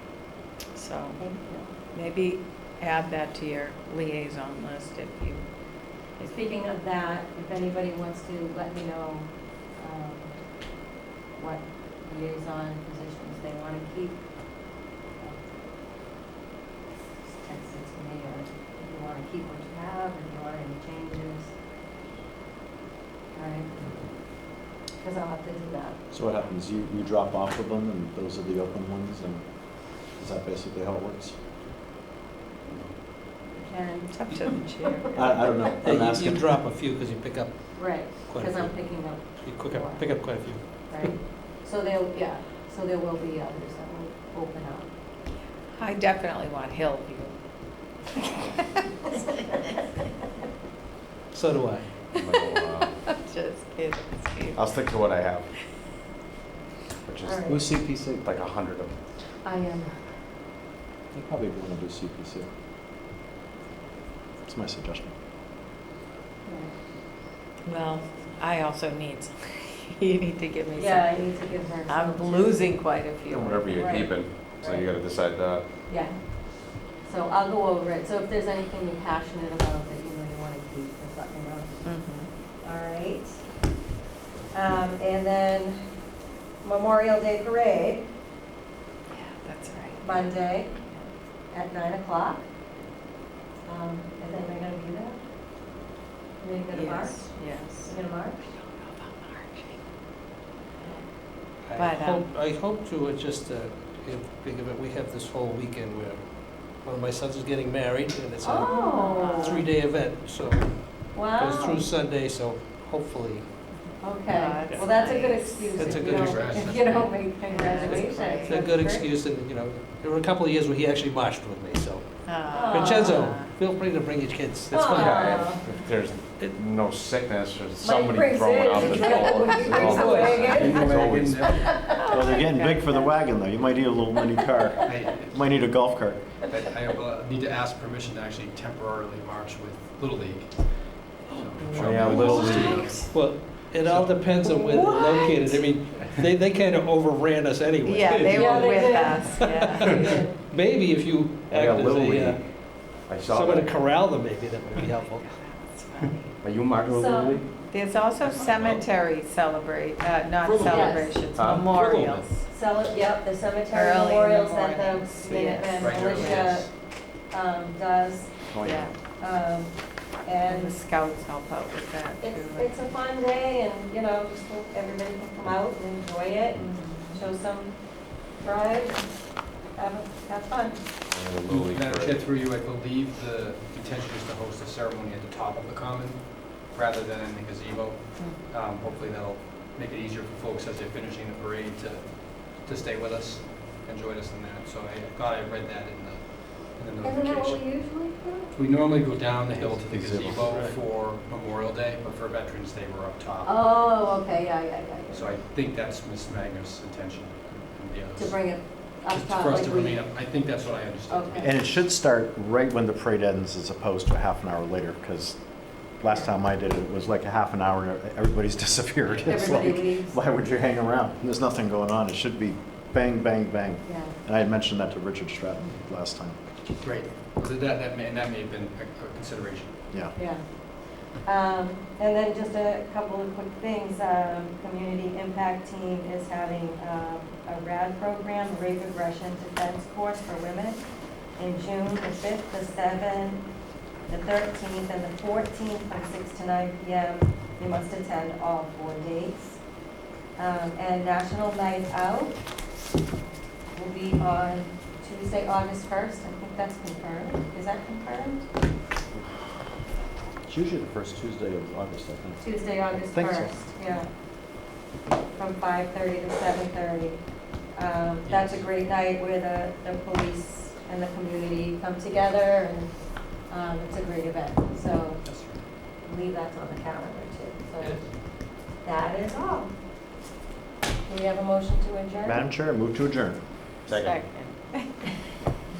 So maybe add that to your liaison list if you, Speaking of that, if anybody wants to let me know um, what liaison positions they want to keep. uh, just Text it to me, or if you want to keep what you have, if you want any changes. All right? Because I'll have to do that. So what happens, you, you drop off of them and those are the open ones and is that basically how it works? And, it's up to the chair. I, I don't know, Yeah, I'm you- You asking. drop a few because you pick up, right, Quite a because I'm few. picking up you quick up, pick up quite a few. Right, so there, yeah, so there will be others that will open up. I definitely want Hillview. So do I. oh, Just kidding, Steve. I'll stick to what I have, which is All right. Who's CPC? like a hundred of them. I am, They probably want to do CPC. It's my suggestion. Well, I also need, some- you need to give me yeah, I some. need to give her. I'm some- losing quite a You know, few. whatever you're Right. keeping, so you Right. gotta decide that. Yeah, so I'll go over it, so if there's anything you're passionate about that you know you want to keep, just let me know. Mhm. All right. Um, and then Memorial Day Parade, Yeah, that's right. Monday at nine o'clock. Um, and then they're gonna be there? They're gonna march? Yes, yes. They're gonna march? I don't know about marching. I But, um, hope, I hope to, uh, just, uh, if, think of it, we have this whole weekend where one of my sons is getting married and uh, it's a Oh. three-day event, so Wow. Oh. goes through Sunday, so hopefully. Okay, That's well, that's a good nice. excuse. That's if a you good don't- excuse. If you don't make That's congratulations. great. It's a good excuse and, you know, there were a couple of years where he actually marched with me, so. Ah. Vincenzo, feel free to bring your kids, that's fine. Aw. Oh, Yeah, if- if there's no sickness or brings somebody Uh, it, throwing out the it's right, door. he brings it back in. It's always- Well, they're getting big for the wagon though. You might need a little mini car. I, Might need a golf cart. I uh, need to ask permission to actually temporarily march with Little League. Oh, yeah, Little League. Well, it all depends on where they're located, I mean, they, they kind of overran us anyway. Yeah, they Yeah, were they with did. us, yeah. Maybe if you I got act as Little a, uh, League. I saw someone to that. corral them, maybe that would be helpful. That's funny. Are you marking with So- Little League? There's also cemetery celebrate, uh, not Frivolous. celebrations, Huh? memorials. Cele- yep, the cemetery Early in the memorials that morning, the Minutemen Right, early, militia, yes. um, does, Oh, Yeah, um, and the and scouts help out with that it's, too. it's a fun day and, you know, just hope everybody can come out and enjoy it and show some pride, and have, have fun. I got a Little League Madam Chair, parade. through you, I believe the intention is to host a ceremony at the top of the common rather than in the gazebo. Hmm. Um, Hopefully that'll make it easier for folks as they're finishing the parade to, to stay with us and join us in that. So I thought I read that in the, in the Isn't that what notification. we usually do? We normally go down the hill to the Gazebo. gazebo Right. for Memorial Day, but for Veterans Day, we're up top. Oh, okay, yeah, yeah, yeah, yeah. So I think that's Ms. Magnus' intention and the To others. bring it up Just top, For us to like we- remain up, I think that's what I understood. Okay. And it should start right when the parade ends as opposed to half an hour later because last time I did it, it was like a half an hour, and everybody's disappeared. It's Everybody like, leaves. Why would you hang around? There's nothing going on. It should be bang, bang, bang. Yeah. And I had mentioned that to Richard Stratton last time. Great. So that, that may, and that may have been a a consideration. Yeah. Yeah. Um, And then just a couple of quick things. Um, Community Impact Team is having um, a RAD program, Rape Aggression Defense Course for Women, in June, the 5th, the 7th, the 13th, and the 14th, from 6 to 9 p.m. You must attend all four dates. Um, And National Night Out will be on Tuesday, August 1st. I think that's confirmed. Is that confirmed? It's usually the first Tuesday of August, I think. Tuesday, August Think so. first, yeah. From five thirty to seven thirty. Um, that's a great night where the, the police and the community come together and, um, it's a great event. So That's true. leave that on the calendar too. Yeah. So that is all. Do we have a motion to adjourn? Madam Chair, move to adjourn. Second.